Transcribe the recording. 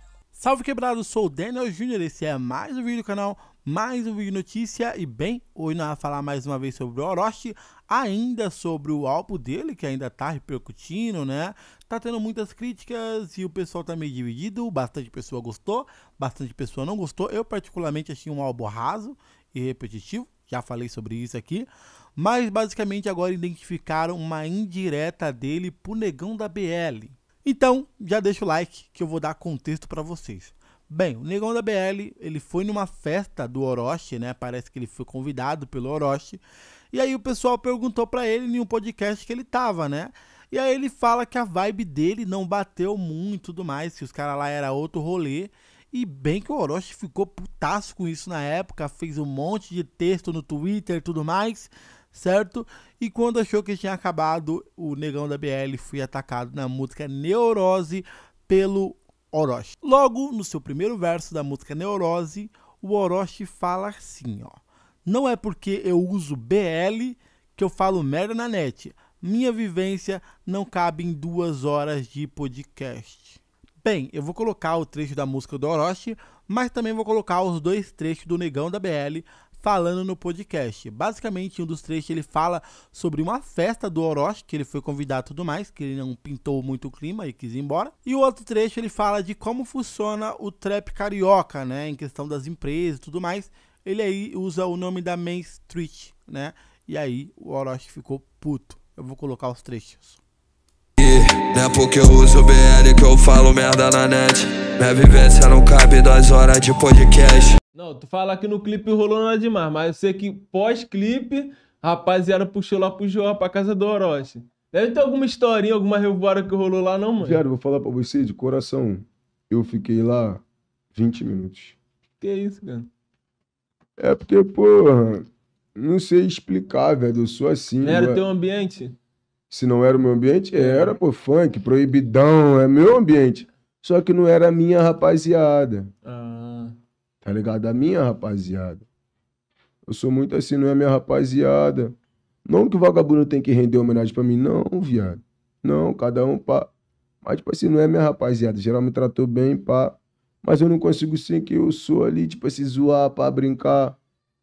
Salve quebrado, sou o Daniel Júnior, esse é mais um vídeo do canal, mais um vídeo notícia e bem, hoje nós vamos falar mais uma vez sobre o Orochi, ainda sobre o álbum dele, que ainda tá repercutindo, né? Tá tendo muitas críticas e o pessoal tá meio dividido, bastante pessoa gostou, bastante pessoa não gostou, eu particularmente achei um álbum raso e repetitivo, já falei sobre isso aqui, mas basicamente agora identificaram uma indireta dele pro negão da BL, então, já deixa o like que eu vou dar contexto para vocês. Bem, o Negão da BL, ele foi numa festa do Orochi, né? Parece que ele foi convidado pelo Orochi. E aí o pessoal perguntou para ele em um podcast que ele tava, né? E aí ele fala que a vibe dele não bateu muito e tudo mais, que os caras lá era outro rolê. E bem que o Orochi ficou putaço com isso na época, fez um monte de texto no Twitter e tudo mais certo? E quando achou que tinha acabado, o negão da BL foi atacado na música Neurose pelo Orochi. Logo, no seu primeiro verso da música Neurose, o Orochi fala assim, ó. Não é porque eu uso BL que eu falo merda na net. Minha vivência não cabe em duas horas de podcast. Bem, eu vou colocar o trecho da música do Orochi, mas também vou colocar os dois trechos do Negão da BL falando no podcast. Basicamente, um dos trechos ele fala sobre uma festa do Orochi, que ele foi convidado e tudo mais, que ele não pintou muito o clima e quis ir embora. E o outro trecho ele fala de como funciona o trap carioca, né, em questão das empresas e tudo mais. Ele aí usa o nome da Main Street, né? E aí o Orochi ficou puto. Eu vou colocar os trechos. Não é porque eu uso BL que eu falo merda na net. Minha vivência não cabe duas horas de podcast. Não, tu fala que no clipe rolou nada demais, mas eu sei que pós-clipe, rapaziada puxou lá pro João, pra casa do Orochi. Deve ter alguma historinha, alguma revoada que rolou lá, não, mano? Viado, vou falar pra você de coração. Eu fiquei lá 20 minutos. Que isso, cara? É porque, porra, não sei explicar, velho. Eu sou assim. Não era é- teu ambiente? Se não era o meu ambiente, era, pô, funk, proibidão, é meu ambiente. Só que não era a minha rapaziada. Ah. Tá ligado? A minha rapaziada. Eu sou muito assim, não é minha rapaziada. Não que o vagabundo tem que render homenagem pra mim, não, viado. Não, cada um pá. Mas, tipo assim, não é minha rapaziada. Geral me tratou bem, pá. Mas eu não consigo ser que eu sou ali, tipo assim, zoar, pá, brincar.